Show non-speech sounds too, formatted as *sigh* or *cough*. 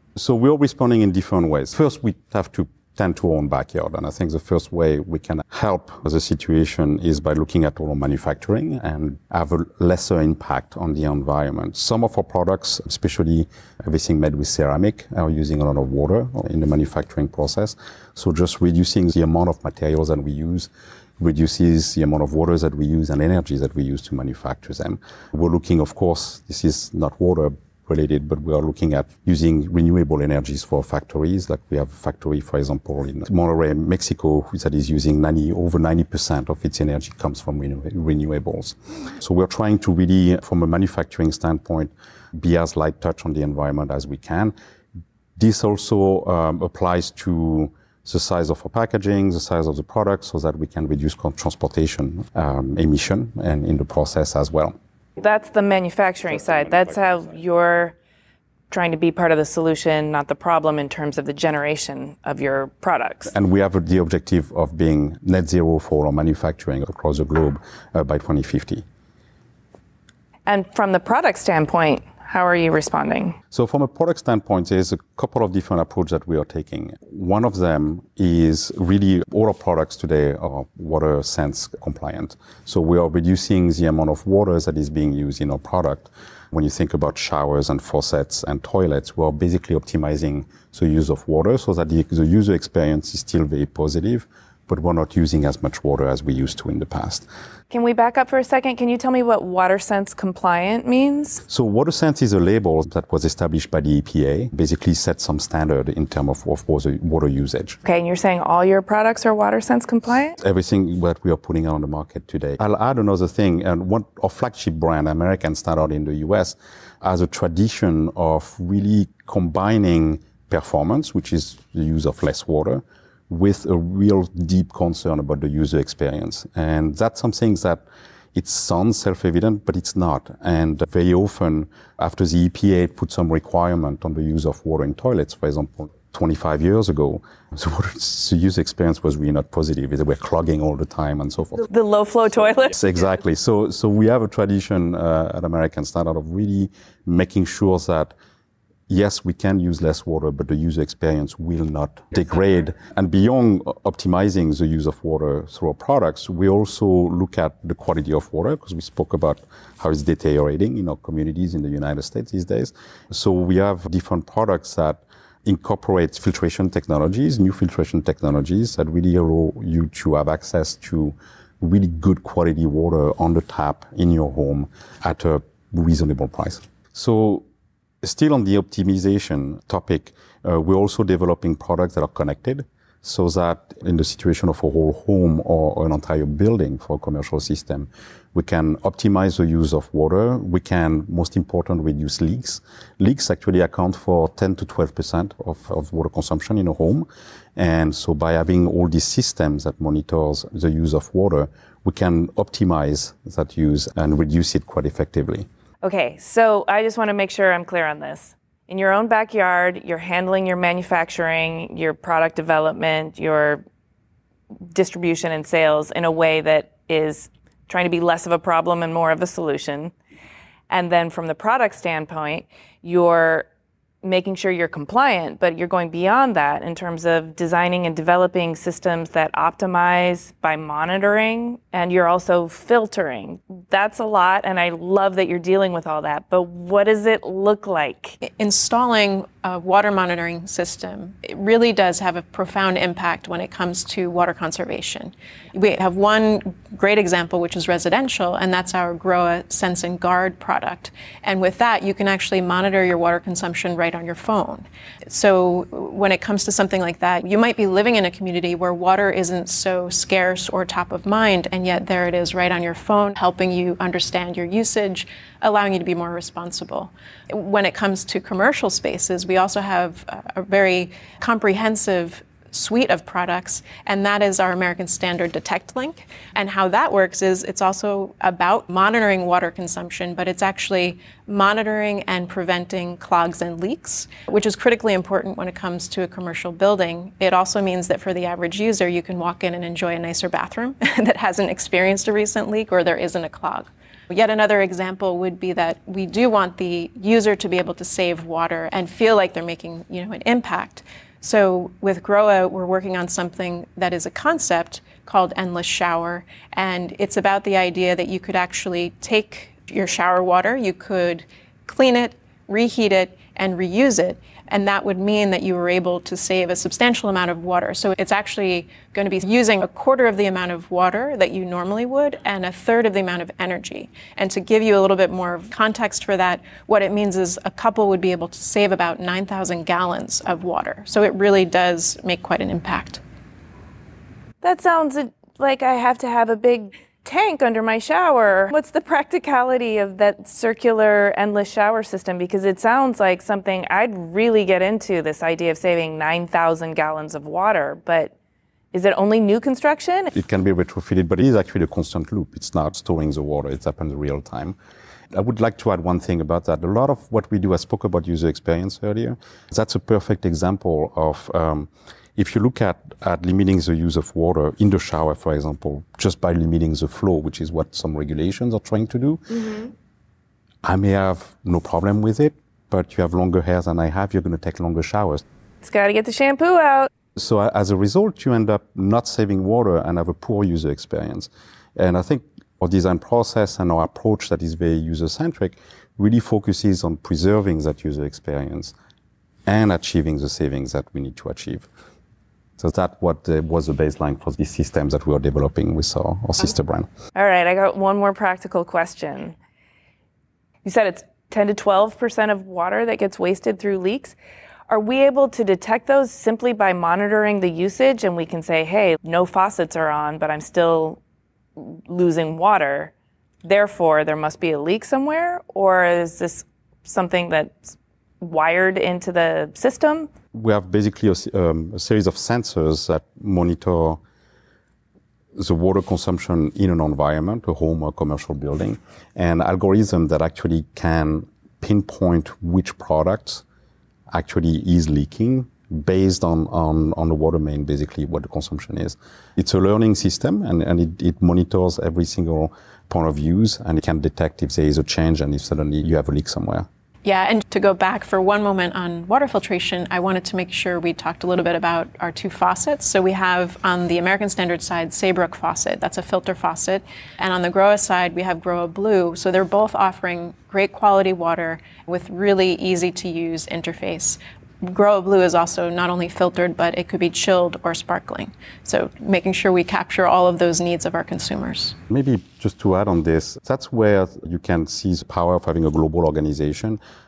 so we're responding in different ways. First, we have to tend to our own backyard. And I think the first way we can help the situation is by looking at our manufacturing and have a lesser impact on the environment. Some of our products, especially everything made with ceramic, are using a lot of water in the manufacturing process. So just reducing the amount of materials that we use reduces the amount of water that we use and energy that we use to manufacture them. We're looking, of course, this is not water, related, but we are looking at using renewable energies for factories. Like we have a factory, for example, in Monterrey, Mexico, that is using 90, over 90% of its energy comes from renewables. So we're trying to really, from a manufacturing standpoint, be as light touch on the environment as we can. This also um, applies to the size of our packaging, the size of the product, so that we can reduce transportation um, emission and in the process as well. That's the manufacturing side. That's how you're trying to be part of the solution, not the problem in terms of the generation of your products. And we have the objective of being net zero for our manufacturing across the globe uh, by 2050. And from the product standpoint, how are you responding? So, from a product standpoint, there's a couple of different approaches that we are taking. One of them is really all our products today are WaterSense compliant. So, we are reducing the amount of water that is being used in our product. When you think about showers and faucets and toilets, we're basically optimizing the use of water so that the, the user experience is still very positive, but we're not using as much water as we used to in the past. Can we back up for a second? Can you tell me what WaterSense compliant means? So WaterSense is a label that was established by the EPA, basically set some standard in terms of, of water usage. Okay, and you're saying all your products are WaterSense compliant? Everything that we are putting on the market today. I'll add another thing, and one our flagship brand, American Standard in the US, has a tradition of really combining performance, which is the use of less water, with a real deep concern about the user experience. And that's something that it sounds self-evident, but it's not. And very often, after the EPA put some requirement on the use of water in toilets, for example, 25 years ago, *laughs* the user experience was really not positive. They were clogging all the time and so forth. The low flow toilets? exactly. So, so we have a tradition uh, at American Standard of really making sure that yes, we can use less water, but the user experience will not degrade. And beyond optimizing the use of water through our products, we also look at the quality of water because we spoke about how it's deteriorating in our communities in the United States these days. So we have different products that incorporate filtration technologies, new filtration technologies that really allow you to have access to really good quality water on the tap in your home at a reasonable price. So Still on the optimization topic, uh, we're also developing products that are connected so that in the situation of a whole home or an entire building for a commercial system, we can optimize the use of water. We can, most important, reduce leaks. Leaks actually account for 10 to 12% of, of water consumption in a home. And so by having all these systems that monitors the use of water, we can optimize that use and reduce it quite effectively. Okay, so I just want to make sure I'm clear on this in your own backyard, you're handling your manufacturing, your product development, your distribution and sales in a way that is trying to be less of a problem and more of a solution. And then from the product standpoint, you're making sure you're compliant, but you're going beyond that in terms of designing and developing systems that optimize by monitoring and you're also filtering. That's a lot, and I love that you're dealing with all that, but what does it look like? Installing a water monitoring system it really does have a profound impact when it comes to water conservation. We have one great example, which is residential, and that's our Grohe Sense and Guard product. And with that, you can actually monitor your water consumption right on your phone. So when it comes to something like that, you might be living in a community where water isn't so scarce or top of mind, and yet there it is right on your phone, helping you understand your usage, allowing you to be more responsible. When it comes to commercial spaces, we also have a very comprehensive suite of products, and that is our American Standard Detect Link. And how that works is it's also about monitoring water consumption, but it's actually monitoring and preventing clogs and leaks, which is critically important when it comes to a commercial building. It also means that for the average user, you can walk in and enjoy a nicer bathroom *laughs* that hasn't experienced a recent leak or there isn't a clog. Yet another example would be that we do want the user to be able to save water and feel like they're making you know, an impact. So with Grohe, we're working on something that is a concept called Endless Shower. And it's about the idea that you could actually take your shower water, you could clean it, reheat it, and reuse it and that would mean that you were able to save a substantial amount of water. So it's actually going to be using a quarter of the amount of water that you normally would and a third of the amount of energy. And to give you a little bit more context for that, what it means is a couple would be able to save about 9,000 gallons of water. So it really does make quite an impact. That sounds like I have to have a big tank under my shower. What's the practicality of that circular endless shower system? Because it sounds like something I'd really get into this idea of saving 9,000 gallons of water, but is it only new construction? It can be retrofitted, but it is actually a constant loop. It's not storing the water, it happens in real time. I would like to add one thing about that. A lot of what we do, I spoke about user experience earlier. That's a perfect example of um, if you look at, at limiting the use of water in the shower, for example, just by limiting the flow, which is what some regulations are trying to do, mm-hmm. I may have no problem with it, but you have longer hair than I have, you're going to take longer showers. It's got to get the shampoo out. So as a result, you end up not saving water and have a poor user experience. And I think our design process and our approach that is very user centric really focuses on preserving that user experience and achieving the savings that we need to achieve. So that what uh, was the baseline for these systems that we are developing with our, our sister brand. All right, I got one more practical question. You said it's 10 to 12 percent of water that gets wasted through leaks. Are we able to detect those simply by monitoring the usage and we can say, hey, no faucets are on, but I'm still losing water. Therefore, there must be a leak somewhere? Or is this something that's wired into the system? We have basically a, um, a, series of sensors that monitor the water consumption in an environment, a home or commercial building, and algorithm that actually can pinpoint which product actually is leaking based on, on, on the water main, basically what the consumption is. It's a learning system and, and it, it monitors every single point of use and it can detect if there is a change and if suddenly you have a leak somewhere. Yeah, and to go back for one moment on water filtration, I wanted to make sure we talked a little bit about our two faucets. So we have on the American Standard side, Saybrook faucet, that's a filter faucet. And on the Grohe side, we have Grohe Blue. So they're both offering great quality water with really easy to use interface. Grohe Blue is also not only filtered, but it could be chilled or sparkling. So making sure we capture all of those needs of our consumers. Maybe just to add on this, that's where you can see the power of having a global organization.